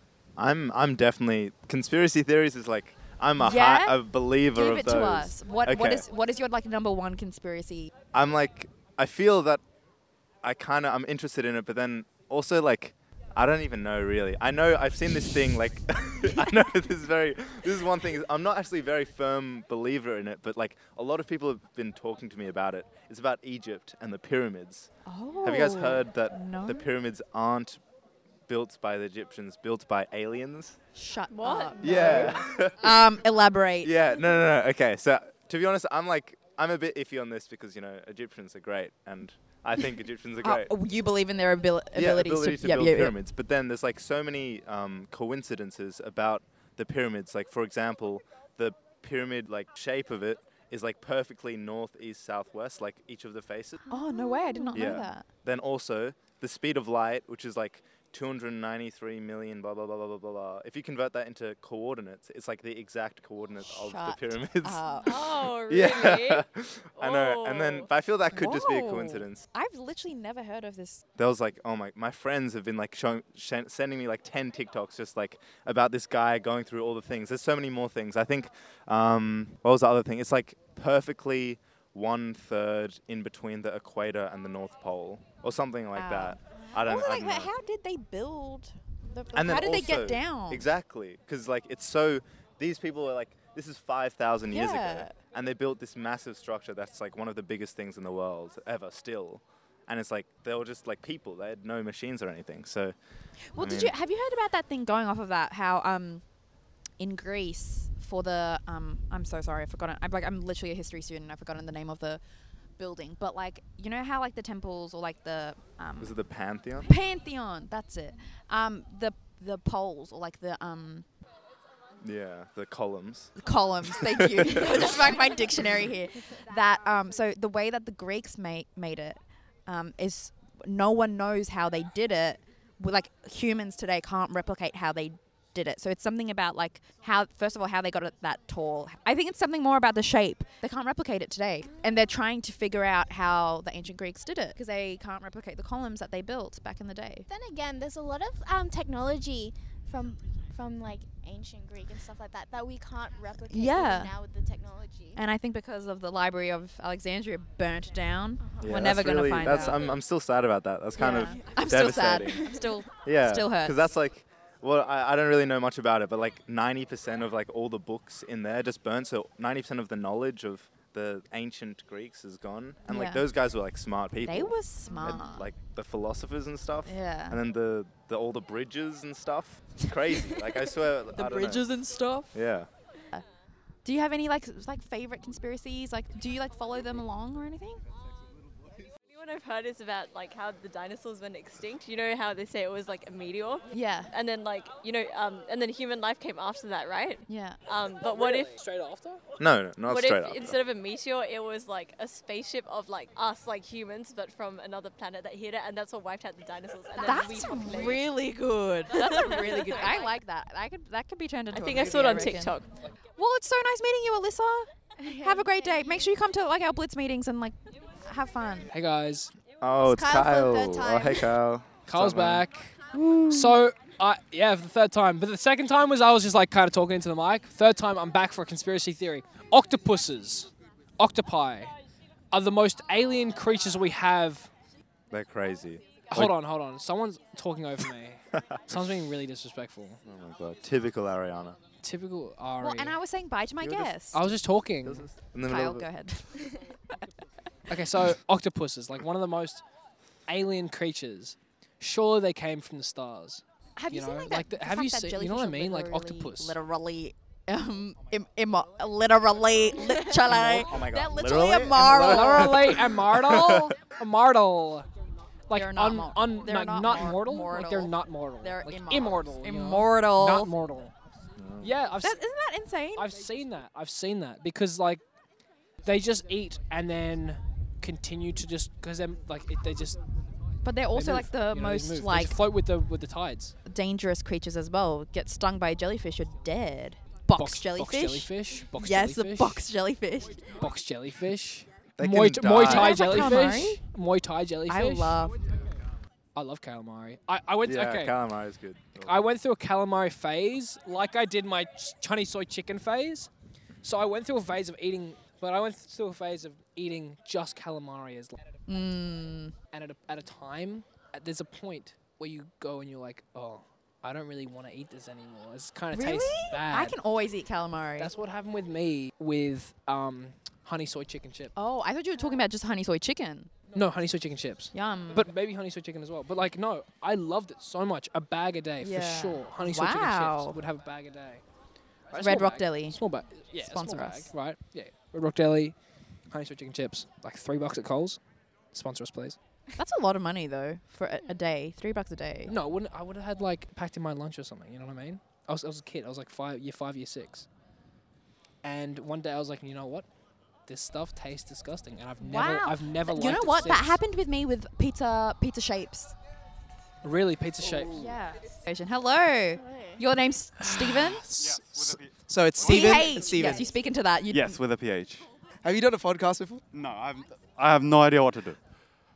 I'm I'm definitely conspiracy theories is like I'm a Yeah? hi- a believer Give of it those. to us. What okay. What is what is your like number one conspiracy? I'm like I feel that I kind of I'm interested in it, but then also like I don't even know really. I know I've seen this thing like I know this is very this is one thing is I'm not actually a very firm believer in it, but like a lot of people have been talking to me about it. It's about Egypt and the pyramids. Have you guys Oh, heard that no. the pyramids aren't built by the Egyptians, built by aliens? Shut What? up. Yeah. um, elaborate. Yeah, no, no, no. Okay, so to be honest, I'm like, I'm a bit iffy on this because you know Egyptians are great, and I think Egyptians are Uh, great. you believe in their abil- yeah, abilities ability to, yeah, build yeah, yeah. pyramids. But then there's like so many um, coincidences about the pyramids. Like for example, the pyramid like shape of it is like perfectly north, east, southwest, like each of the faces. Oh no way! I did not yeah. know that. Then also the speed of light, which is like 293 million, blah blah blah blah blah blah. blah. If you convert that into coordinates, it's like the exact coordinates of Shut the pyramids. up. Oh, Yeah, I know. And Oh. then, but I feel that could just be a Whoa. coincidence. I've literally never heard of this. There was like, oh my, my friends have been like showing, sh- sending me like 10 TikToks just like about this guy going through all the things. There's so many more things. I think, um, what was the other thing? It's like perfectly one third in between the equator and the North Pole or something like Wow. that. I don't, Oh. Also, I like, don't but know. how did they build? The, how did they also- get down? Exactly, because like it's so. These people are like, this is five thousand years ago, Yeah. and they built this massive structure that's like one of the biggest things in the world ever, still. And it's like they were just like people; they had no machines or anything. So, Well, I did you mean- have you heard about that thing going off of that? How um, in Greece for the um, I'm so sorry, I've forgotten. I'm like I'm literally a history student. I've forgotten the name of the building, but like you know how like the temples or like the um, was it the Pantheon? pantheon? That's it. Um, the the poles or like the um Yeah, the columns. columns. Thank you. I just found my dictionary here. That um, so the way that the Greeks made made it um, is no one knows how they did it. We- Like humans today can't replicate how they did it. So it's something about like how first of all how they got it that tall. I think it's something more about the shape. They can't replicate it today, and they're trying to figure out how the ancient Greeks did it because they can't replicate the columns that they built back in the day. then again, there's a lot of um, technology from from like ancient Greek and stuff like that that we can't replicate even Yeah. now with the technology. And I think because of the Library of Alexandria burnt down, Yeah, we're that's never really- gonna find that's, out. I'm, I'm still sad about that. That's kind of I'm still sad. devastating. I'm still yeah, still hurt. because that's like. Well, I, I don't really know much about it, but like 90% of like all the books in there just burnt. So 90% of the knowledge of the ancient Greeks is gone, and like Yeah. those guys were like smart people. They were And, smart. like the philosophers and stuff. Yeah. And then the, the all the bridges and stuff. It's crazy. like I swear. I The don't know. bridges and stuff. Yeah. Do you have any like s- like favorite conspiracies? Like, do you like follow them along or anything? one I've heard is about like how the dinosaurs went extinct. You know how they say it was like a meteor. Yeah. And then like you know, um, and then human life came after that, right? Yeah. Um, but what if Really? straight after? No, no, not what straight if up. instead of a meteor, it was like a spaceship of like us, like humans, but from another planet that hit it, and that's what wiped out the dinosaurs. And then we That's populated. really good. That's a really good. I like that. I could. That could be turned into. a think I saw movie, it on reckon. TikTok. Well, it's so nice meeting you, Alyssa. Have a great day. Make sure you come to like our Blitz meetings and like have fun. Hey guys. Oh, it's Kyle for Kyle. the third Oh, hey, time. Kyle. What's Carl's up, man? back. So, I yeah, for the third time. But the second time was I was just like kind of talking into the mic. Third time, I'm back for a conspiracy theory. Octopuses, octopi, are the most alien creatures we have. They're crazy. Hold Like- on, hold on. Someone's talking over me. Someone's being really disrespectful. Oh my god. Typical Ariana. Typical Ari. Well, and I was saying bye to my guest. I was just talking. In the middle Kyle, of go it. ahead. Okay, so octopuses, like one of the most alien creatures. Surely they came from the stars. Have you, know? seen like that? the, the have fact you that seen? You know what I jellyfish are mean? Like literally- octopus. Literally. Um, Im- immo- literally, literally. Oh my They're God, literally, literally? immoral. Literally immortal. immortal. Like They're not un, mor- un, they're no, not not, mor- mortal? Like they're mortal. not mortal. They're like immortals. immortal. you know? Immortal. Not mortal. Yeah, I've That, s- isn't that insane? I've seen that. I've seen that because like they just eat and then continue to just because they're like it, they just. But they're they also, like, move, the you know, they most, just move. They just like- float with the with the tides. Dangerous creatures as well. Get stung by a jellyfish, you're dead. Box, jellyfish. Box jellyfish. Box yes, jellyfish. the box jellyfish. box jellyfish. They Muay, can Th- Muay die. Thai Is that jellyfish. calamari? Muay Thai jellyfish. love- I love calamari. I, I went. Yeah, okay. calamari is good. I went through a calamari phase, like I did my ch- chunny soy chicken phase. So I went through a phase of eating, but I went through a phase of eating just calamari as like, Mm. and at a, at a time, at, there's a point where you go and you're like, oh, I don't really want to eat this anymore. It's kind of Really? tastes bad. I can always eat calamari. That's what happened with me with um, honey soy chicken chip. Oh, I thought you were talking about just honey soy chicken. No, honey soy chicken chips. Yum. But maybe honey soy chicken as well. But like, no, I loved it so much. A bag a day Yeah. for sure. Honey soy chicken Wow. chips would have a bag a day. Right, Red small Rock bag. Deli. Small bag. Yeah, a small Sponsor bag, us. right? Yeah. Red Rock Deli, honey soy chicken chips, like three bucks at Coles. Sponsor us, please. That's a lot of money though for a, a day. Three bucks a day. No, I wouldn't. I would have had like packed in my lunch or something. You know what I mean? I was, I was a kid. I was like five, year five, year six. And one day I was like, you know what? This stuff tastes disgusting, and I've never, Wow. I've never Th- liked You know it what? That since. happened with me with pizza pizza shapes. Really, pizza shape. Yeah. Hello. Your name's Stephen. So it's P Steven. H. it's Steven. Yes, you speak into that. You Yes, with a PH. Have you done a podcast before? No, I'm. I have no idea what to do.